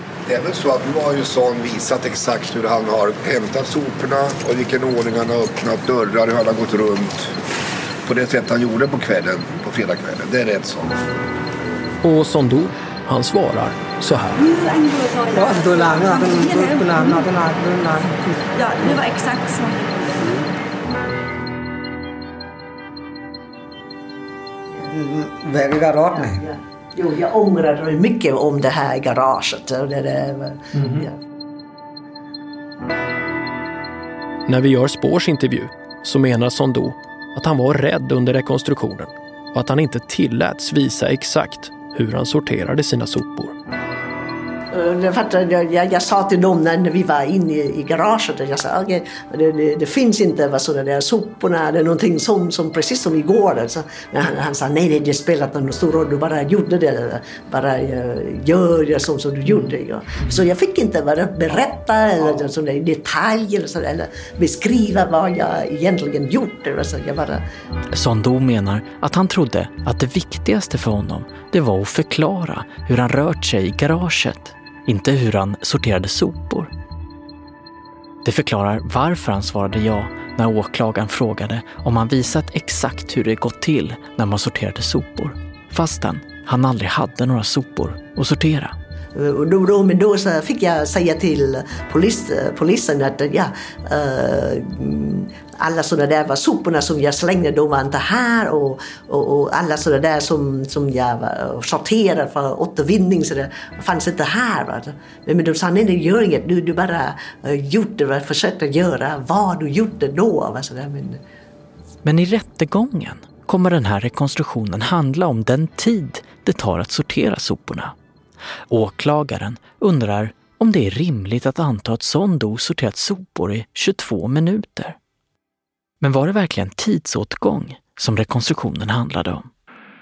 Det är väl så att nu har ju Son visat exakt hur han har hämtat soporna och i vilken ordning han har öppnat dörrar, hur han har gått runt. På det sätt han gjorde på kvällen, på fredagskvällen. Det är rätt så. Och Sondo, han svarar så här. Ja, det var exakt så. garage này Jo, jag ångrade mycket om det här garaget. och Det, det, ja. När vi gör Spårs intervju så menar Sondo att han var rädd under rekonstruktionen och att han inte tilläts visa exakt hur han sorterade sina sopor. Eh, jag, jag, jag sa till dem när vi var inne i, i garaget, jag sa okay, det, det, det finns inte vad sådana där soporna eller någonting som, som precis som igår. Alltså. Men han, han sa nej, nej, det spelar inte någon stor roll, du bara gjorde det, bara uh, gör det som, som du gjorde. Ja. Så jag fick inte bara berätta eller sådana i detalj eller, så, eller beskriva vad jag egentligen gjort. Alltså, jag bara, Sondo menar att han trodde att det viktigaste för honom det var att förklara hur han rört sig i garaget, inte hur han sorterade sopor. Det förklarar varför han svarade ja när åklagaren frågade om han visat exakt hur det gått till när man sorterade sopor, fastän han aldrig hade några sopor att sortera. Eh, och då, då, men då så fick jag säga till polis, eh, polisen att eh, ja, äh, alla sådana där var soporna som jag slängde, de var inte här och, och, och alla sådana där som, som jag sorterade för återvinning så det fanns inte här. Va? Men, men de sa nej, det gör inget, du, du bara uh, gjort det, va? försökte göra vad du gjorde då. Va? Så där, men, Men i rättegången kommer den här rekonstruktionen handla om den tid det tar att sortera soporna. Åklagaren undrar om det är rimligt att anta att Sondo sorterat sopor i 22 minuter. Men var det verkligen tidsåtgång som rekonstruktionen handlade om?